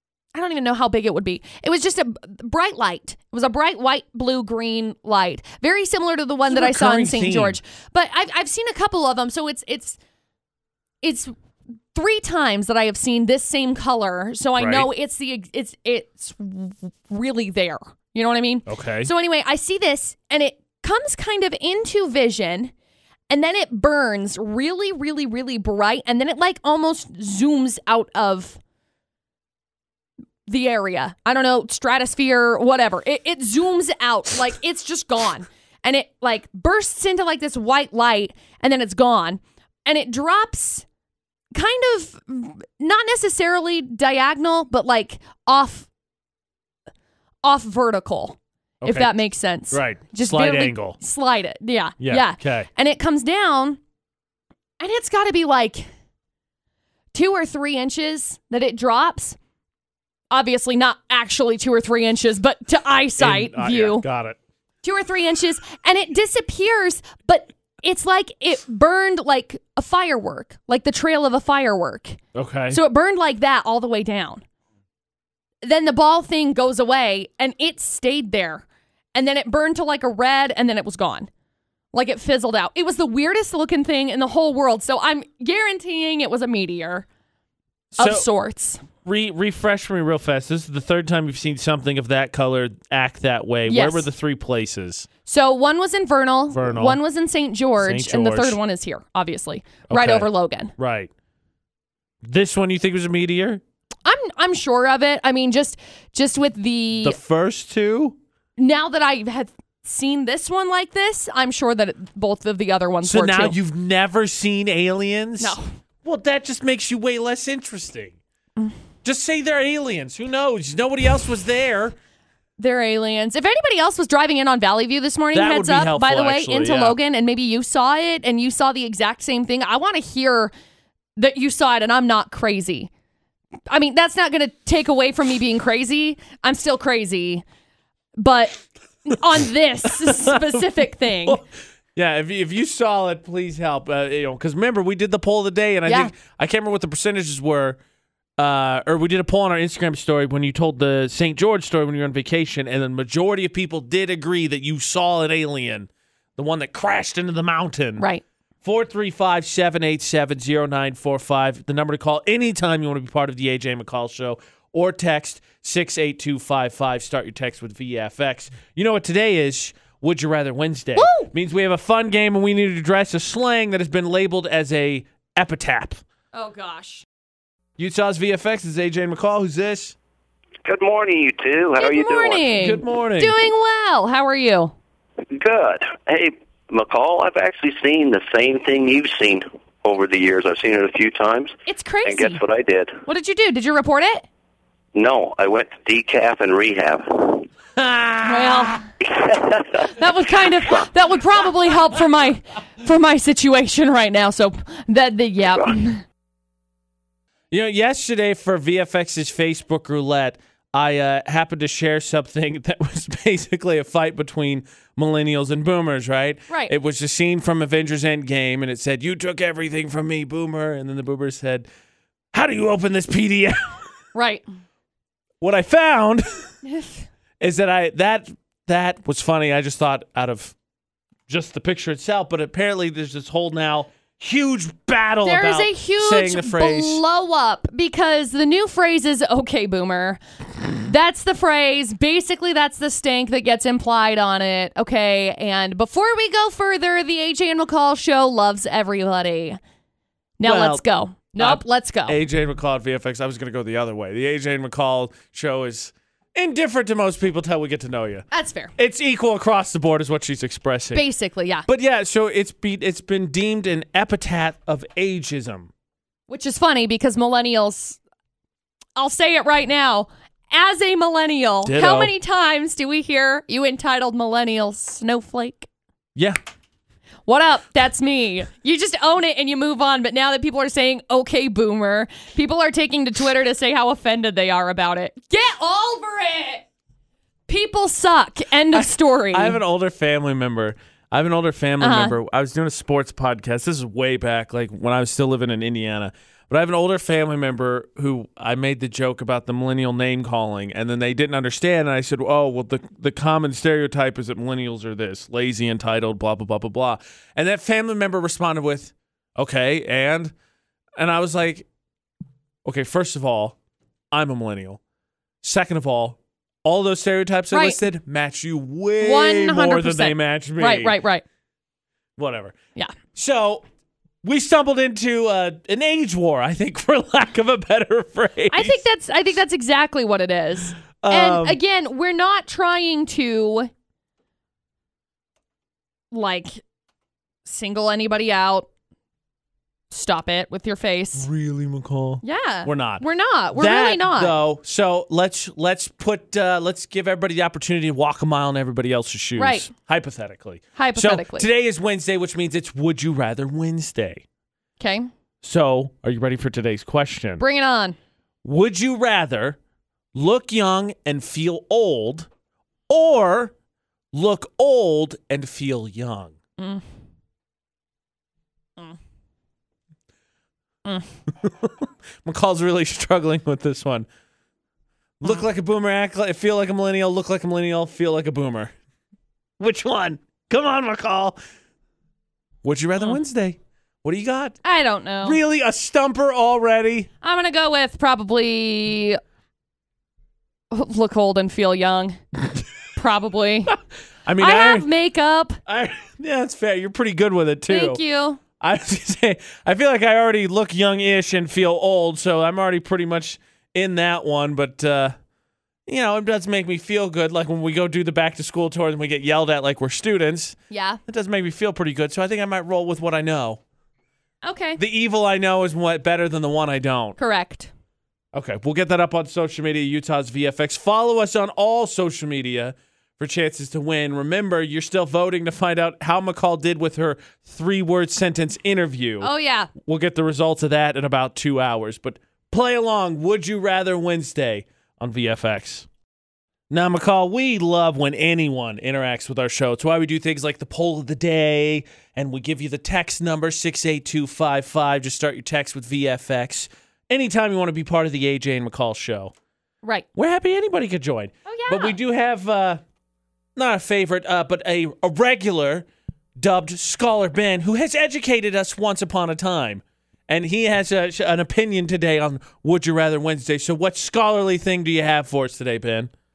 I don't even know how big it would be. It was just a b- bright light. It was a bright white, blue, green light, very similar to the one It's a that I saw in recurring St. theme. George. But I've I've seen a couple of them, so it's it's it's three times that I have seen this same color, so I Right. know it's the ex- it's it's really there. You know what I mean? Okay. So anyway, I see this and it comes kind of into vision and then it burns really really really bright and then it like almost zooms out of the area. I don't know, stratosphere, whatever. It it zooms out like it's just gone. And it like bursts into like this white light and then it's gone. And it drops kind of not necessarily diagonal but like off off vertical if Okay. that makes sense. Right. Just Slight barely angle. Slide it. Yeah. Yeah, Yeah. okay. And it comes down, and it's got to be like two or three inches that it drops. Obviously, not actually two or three inches, but to eyesight In- uh, yeah, view, got it. two or three inches, and it disappears. But it's like it burned like a firework, like the trail of a firework. Okay. So it burned like that all the way down. Then the ball thing goes away and it stayed there. And then it burned to like a red and then it was gone. Like it fizzled out. It was the weirdest looking thing in the whole world. So I'm guaranteeing it was a meteor of So, sorts. re- refresh for me real fast. This is the third time you've seen something of that color act that way. Where Yes. were the three places? So one was in Vernal, Vernal. one was in St. George, St. and the George. third one is here, obviously, right Okay. over Logan. Right. This one you think was a meteor? I'm I'm sure of it. I mean, just just with the, The first two? now that I have seen this one like this, I'm sure that it- both of the other ones So were now too. you've never seen aliens? No. Well, that just makes you way less interesting. Mm. Just say they're aliens. Who knows? Nobody else was there. They're aliens. If anybody else was driving in on Valley View this morning, That would heads be up, helpful, by the way, actually, into yeah. Logan, and maybe you saw it and you saw the exact same thing. I want to hear that you saw it and I'm not crazy. I mean, that's not going to take away from me being crazy. I'm still crazy. But on this specific thing, Yeah, if, if you saw it, please help. Uh, you know, because remember we did the poll today, and I Yeah. think I can't remember what the percentages were. Uh, or we did a poll on our Instagram story when you told the St. George story when you were on vacation, and the majority of people did agree that you saw an alien, the one that crashed into the mountain. right. Four three five seven eight seven zero nine four five. The number to call anytime you want to be part of the AJ McCall show or text 68255. Start your text with VFX. You know what today is? Would you rather Wednesday? Means we have a fun game and we need to address a slang that has been labeled as a epitaph. Oh, gosh. Utah's VFX is AJ McCall. Who's this? Good morning, you two. How Good are you morning. Good morning. Doing well. How are you? doing? Good. Hey, McCall, I've actually seen the same thing you've seen over the years. I've seen it a few times. It's And crazy. guess what I did? What did you do? Did you report it? No, I went to decaf and rehab. Well, that would kind of that would probably help for my for my situation right now. So that the yeah. You know, yesterday for VFX's Facebook roulette, I uh, happened to share something that was basically a fight between millennials and boomers, right? Right. It was a scene from Avengers Endgame, and it said, You took everything from me, boomer. And then the boomer said, How do you open this PDF? Right. what I found is that I that that was funny. I just thought out of just the picture itself, but apparently there's this whole now huge battle There is about saying a huge the phrase. blow up because the new phrase is okay boomer. That's the phrase. Basically, that's the stink that gets implied on it. Okay. And before we go further, the AJ and McCall show loves everybody. Now Well, let's go. Nope, uh, let's go. AJ and McCall at VFX. I was going to go the other way. The AJ and McCall show is indifferent to most people till we get to know you. that's fair. It's equal across the board, is what she's expressing. Basically, yeah. but yeah, so it's be, it's been deemed an epithet of ageism. Which is funny because millennials, I'll say it right now. As a millennial, Ditto. how many times do we hear you entitled millennial snowflake? Yeah, What up? That's me. You just own it and you move on. But now that people are saying, okay, boomer, people are taking to Twitter to say how offended they are about it. Get over it. People suck. End of story. I have an older family member. I have an older family Uh-huh. member. I was doing a sports podcast. This is way back, like when I was still living in Indiana. But I have an older family member who I made the joke about the millennial name calling, and then they didn't understand. And I said, "Oh, well, the the common stereotype is that millennials are this lazy, entitled, blah blah blah blah blah." And that family member responded with, "Okay, and," and I was like, "Okay, first of all, I'm a millennial. Second of all." All those stereotypes I Right. listed match you way way more than 100%. they match me. right, right, right. Whatever. Yeah. So we stumbled into uh, an age war, I think, for lack of a better phrase. I think that's I think that's exactly what it is. Um, and again, we're not trying to like single anybody out. Stop it with your face. really McCall. Yeah. Mm-hmm. We're not. We're not. We're That, really not. Though, so let's let's put uh, let's give everybody the opportunity to walk a mile in everybody else's shoes. Right. Hypothetically. Hypothetically. So today is Wednesday, which means it's Would You Rather Wednesday. okay. So are you ready for today's question? Bring it on. Would you rather look young and feel old or look old and feel young? McCall's really struggling with this one. Look like a boomer, act like, feel like a millennial, look like a millennial, feel like a boomer. Which one? Come on, McCall. Would you rather Wednesday? What do you got? I don't know. Really? A stumper already? I'm gonna go with probably look old and feel young. probably. I mean, I I- have makeup. I yeah, that's fair. You're pretty good with it too. Thank you. I was gonna say, I feel like I already look young-ish and feel old, so I'm already pretty much in that one. But uh, you know, it does make me feel good. Like when we go do the back-to-school tour and we get yelled at like we're students, Yeah. that does make me feel pretty good. So I think I might roll with what I know. Okay. The evil I know is what better than the one I don't. Correct. Okay, we'll get that up on social media, Utah's VFX. Follow us on all social media for chances to win. Remember, you're still voting to find out how McCall did with her three word sentence interview. Oh yeah. We'll get the results of that in about two hours. But play along, Would You Rather Wednesday on VFX. Now, McCall, we love when anyone interacts with our show. It's why we do things like the poll of the day, and we give you the text number 68255. Just start your text with VFX. Anytime you want to be part of the AJ and McCall show, Right. we're happy anybody could join. Oh yeah. But we do have uh, not a favorite, uh, but a, a regular dubbed Scholar Ben who has educated us once upon a time. And he has a, an opinion today on Would You Rather Wednesday. So, what scholarly thing do you have for us today, Ben?